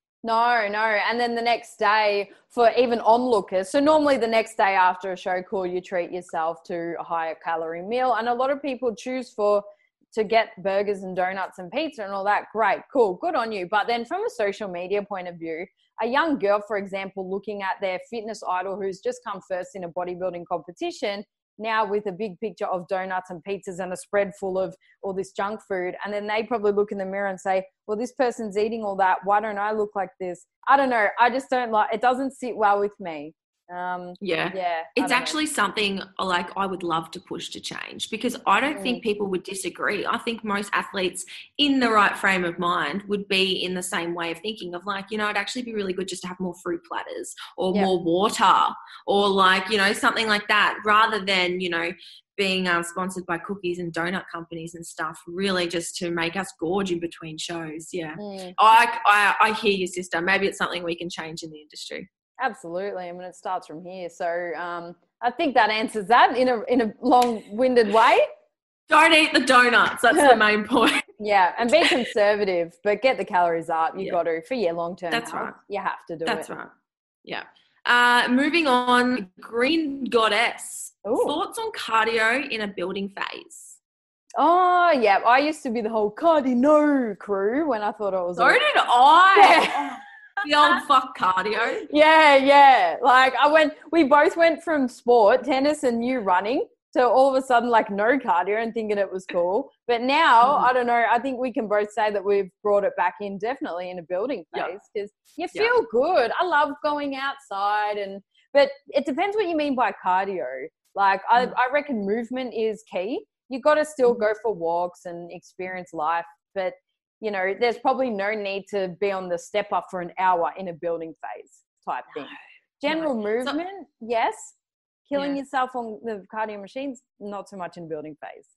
No, no. And then the next day for even onlookers. So normally the next day after a show call, you treat yourself to a higher calorie meal. And a lot of people choose for to get burgers and donuts and pizza and all that. Great, cool, good on you. But then from a social media point of view, a young girl, for example, looking at their fitness idol who's just come first in a bodybuilding competition now with a big picture of donuts and pizzas and a spread full of all this junk food. And then they probably look in the mirror and say, well, this person's eating all that. Why don't I look like this? I don't know. I just don't like it, doesn't sit well with me. Um, yeah, yeah. It's actually know. something like I would love to push to change because I don't mm. think people would disagree. I think most athletes in the right frame of mind would be in the same way of thinking of like, you know, it'd actually be really good just to have more fruit platters or yep. more water or like, you know, something like that rather than, you know, being um, sponsored by cookies and donut companies and stuff, really just to make us gorge in between shows. Yeah, mm. I, I I hear you, sister. Maybe it's something we can change in the industry. Absolutely. I mean, it starts from here. So um, I think that answers that in a in a long-winded way. Don't eat the donuts. That's the main point. Yeah, and be conservative, but get the calories up. You yeah. got to for your long-term. That's health, right. You have to do That's it. That's right. Yeah. Uh, moving on, Green Goddess. Ooh. Thoughts on cardio in a building phase? Oh yeah, I used to be the whole cardio crew when I thought I was. So did I. Yeah. The old fuck cardio. Yeah, yeah. Like I went, we both went from sport, tennis, and you running to all of a sudden like no cardio and thinking it was cool. But now, mm. I don't know, I think we can both say that we've brought it back in definitely in a building phase because yep. you feel yep. good. I love going outside and but it depends what you mean by cardio. Like mm. I, I reckon movement is key. You got to still mm. go for walks and experience life, but you know, there's probably no need to be on the step up for an hour in a building phase type thing. General no. movement, so, yes. Killing yeah. yourself on the cardio machines, not so much in building phase.